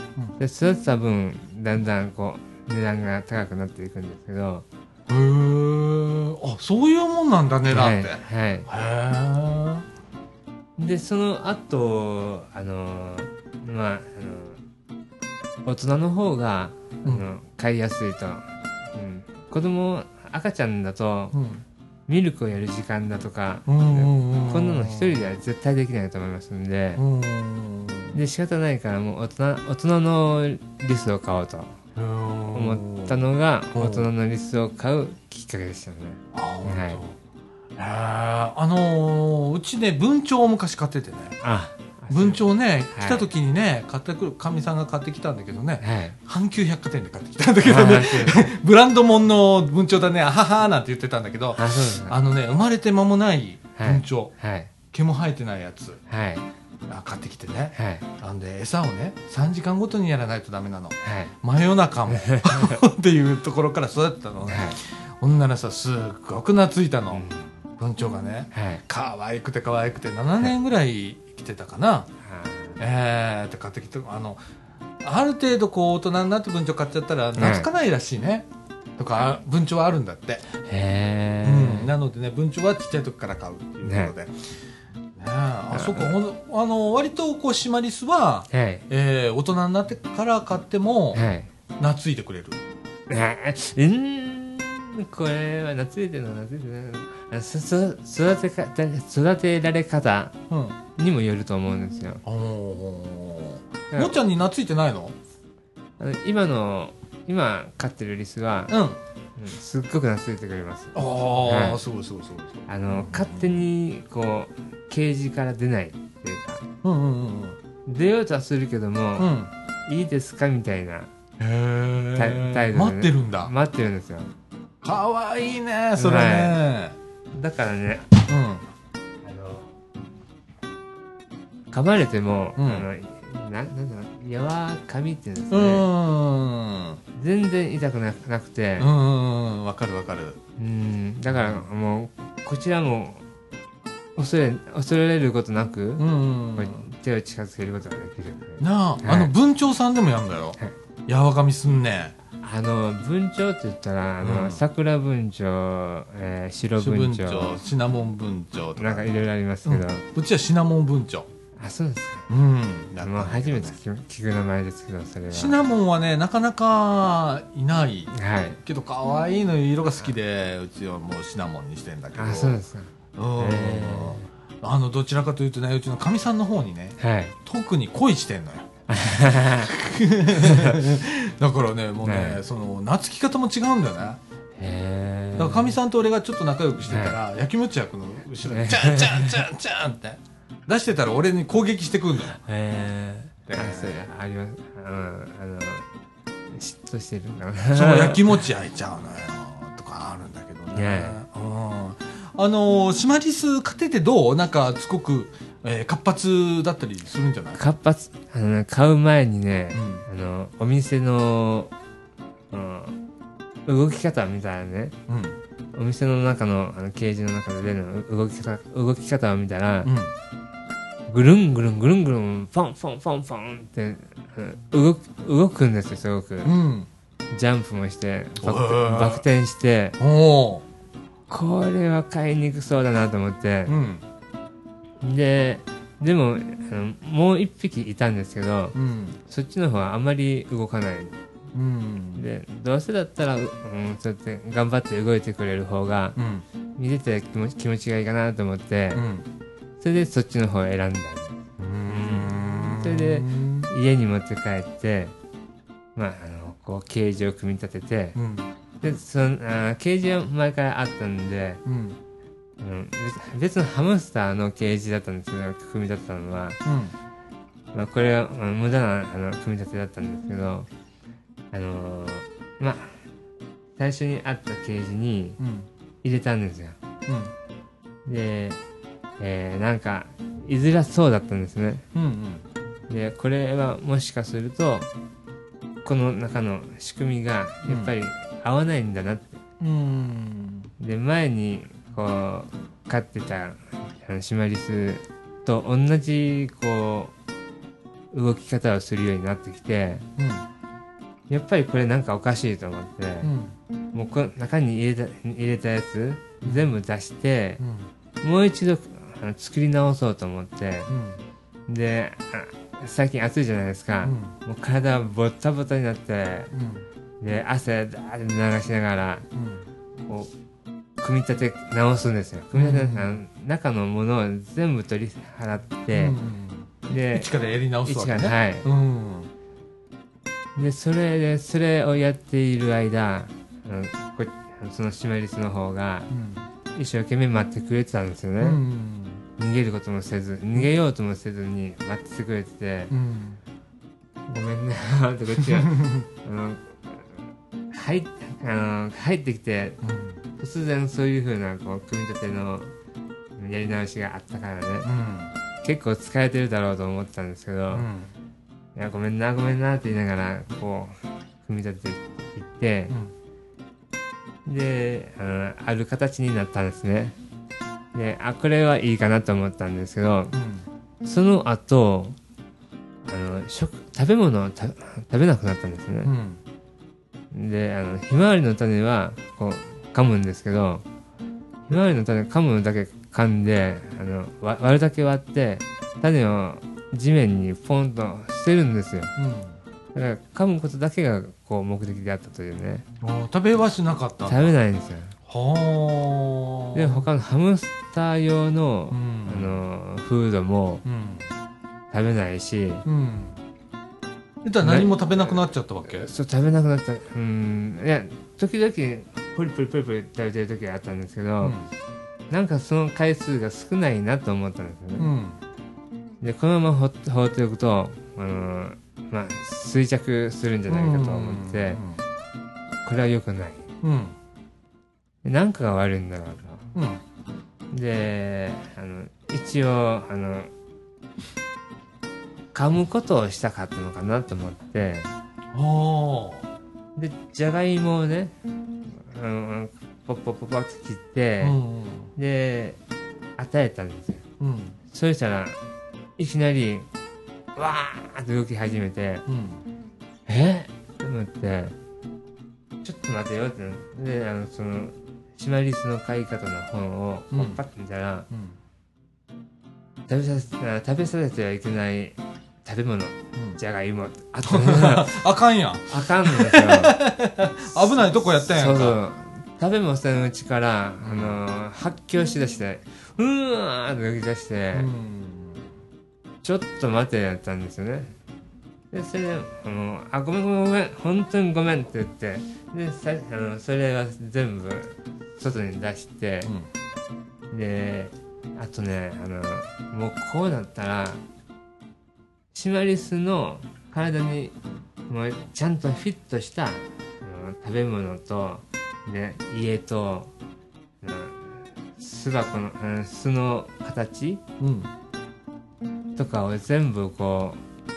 うん。で育てた分だんだんこう値段が高くなっていくんですけどへえあそういうもんなんだ値段って、はい、はへえい、でその後あのまああの大人の方が、うん。あの買いやすいと、うん、子供赤ちゃんだとうん。ミルクをやる時間だとか、うんうんうんこんなの一人では絶対できないと思いますんで、うん。で仕方ないからもう大人大人のリスを買おうと思思ったのがうん。大人のリスを買うきっかけでしたね。はい。あのーうちね文鳥を昔買っててね。あ文鳥ねはい。来た時にね買ってくるかみさんが買ってきたんだけどねはい。阪急百貨店で買ってきたんだけどね。ブランド物の文鳥だねあははなんて言ってたんだけどあのね生まれて間もない文鳥、はい。毛も生えてないやつ。はい。あ買ってきてね。はい。あんで餌をね3時間ごとにやらないとダメなの。はい。真夜中も。っていうところから育てたのね。はい。ほんならさすっごく懐いたの、うん。文鳥がねはい。可愛くて可愛くて7年ぐらい生きてたかな、えーって買ってきてあのある程度こう大人になって文鳥買っちゃったら懐かないらしいね、とか文鳥はあるんだって、へうん、えなのでね文鳥はちっちゃい時から買うっていうことで、ね。えあそこあの割とこうシマリスは、はい。えー大人になってから買ってもはい。懐いてくれる、あうんこれは懐いてるの懐いてるの。あそそ育てか育てられ方うん。にもよると思うんですよ。もっちゃんに懐いてないの今の今飼ってるリスは、うん。うんすっごく懐いてくれます。ああ、はい。すごいすごいすごいあの勝手にこうケージから出ないっていうか。うんうんうんうん。出ようとはするけども、うん。いいですかみたいな。へえ態態度でね。待ってるんだ。待ってるんですよ。かわいいねそれね、だからねうん。あの噛まれても、うん。あのななんだろうやわかみっていうんですうね、ん。全然痛くななくて。うんうんわかるわかる。うん。だからもうこちらも恐れ恐れることなく、うんこう手を近づけることができる。なあ、はい。あの文鳥さんでもやんだよ、はい。やわがみすんねあの文鳥って言ったらあの、うん。桜文鳥、えー白朱文文鳥鳥シナモン文鳥とか。なんかいろいろありますけど、うちはシナモン文鳥あそうですか。うん。だったんもうだけどね初めて聞く聞く名前ですけどそれは。シナモンはねなかなかいない。はい。けど可愛いの色が好きでうちはもうシナモンにしてんだけど。あそうですか。うん。へあのどちらかというとねうちのかみさんの方にねはい。特に恋してんのよ。だからねもうね、はい。その懐き方も違うんだよね。へだからかみさんと俺がちょっと仲良くしてたら、やきもち焼くの後ろに「チャンチャンチャンチャン」って出してたら俺に攻撃してくるのよ。ええあそれあります。うん。あの嫉妬してるんだな。そうやきもち焼いちゃうのよ。とかあるんだけどね、ね。うん、あのシマリス飼っててどう？なんかすごく、えー活発だったりするんじゃない？活発。あのね買う前にねう、ん。あのお店の、うん、動き方みたいなね。うん。お店の中のあのケージの中での動き方動き方を見たら、うんぐるんぐるんぐるんぐるんフォンフォンフォンフォンってうん動く動くんですよすごく。うん。ジャンプもしてバクバク転して。これは買いにくそうだなと思って。うん。ででもあのもう一匹いたんですけどうん。そっちの方はあんまり動かない。うん。でどうせだったら、ううん、そうやって頑張って動いてくれる方がうん。見てて気持ち気持ちがいいかなと思って、うんそれでそっちの方を選んだ。うん。それで家に持って帰ってまああのこうケージを組み立ててうん。でそのあーケージは前からあったんで、うん。うん、別別のハムスターのケージだったんですけど組み立てたのは、まあ、これは、まあ無駄なあの組み立てだったんですけどあのーまあ最初にあったケージにうん。入れたんですよ。うん。で、えーなんか居づらそうだったんですね。うんでこれはもしかするとこの中の仕組みがやっぱり合わないんだなって、うん。で前にこう飼ってたあのシマリスと同じこう動き方をするようになってきてうん。やっぱりこれなんかおかしいと思って、うん。もうこの中に入れた入れたやつ全部出してうん。もう一度あの作り直そうと思って。であ最近暑いじゃないですか、もう体がボッタボタになって。で汗だーって流しながらこう組み立て直すんですよ。組み立て、うん。中のものを全部取り払って、で一からやり直すわけね。一からはい。うん。でそれでそれをやっている間あのこそのシマリスの方が一生懸命待ってくれてたんですよね、うん。逃げることもせず逃げようともせずに待っててくれててうん「ごめんね」ってこっちがあの入っあの入ってきて突然そういう風なこう組み立てのやり直しがあったからね。結構疲れてるだろうと思ってたんですけど「いやごめんなごめんな」って言いながらこう組み立てていってであのある形になったんですね。であこれはいいかなと思ったんですけどその後あの食食べ物をた食べなくなったんですね、であのひまわりの種はこう噛むんですけどひまわりの種噛むだけ噛んであのわ割るだけ割って種を地面にポンと捨てるんですよ。だから噛むことだけがこう目的であったというね。食べはしなかった食べないんですよ。はあで他のハムスター用の,、うん。あのフードもうん。食べないし。うん。言ったら何も食べなくなっちゃったわけ？そう食べなくなった。うん。いや時々ポリポリポリポリ食べてる時があったんですけど、なんかその回数が少ないなと思ったんですよね、うん。でこのまま放って放っておくとあのまあ衰着するんじゃないかと思って、これは良くない。うん。でなんかが悪いんだろううん。とであの一応あの噛むことをしたかったのかなと思って。はでじゃがいもをねあのポッポッポッポッって切って、あうん。で与えたんですよ。うん。そしたらいきなりわーって動き始めてうん。え？と思ってちょっと待てよってであのそのシマリスの飼い方の本をうん。パッて見たら、うん。食べさせあ食べさせてはいけない食べ物じゃがいも あったねあかんやん。あかんのですよ。危ないとこやったんやんか。そうそう。食べもせんうちから、あの発狂しだしてうーわーって動き出して、うんちょっと待てやったんですよね。でそれであのあごめんごめんごめん。本当にごめんって言って。でさあのそれは全部外に出して、であとねあのもうこうなったらシマリスの体にもうちゃんとフィットしたあの食べ物とで家とあの巣箱のあの巣の形うんとかを全部こ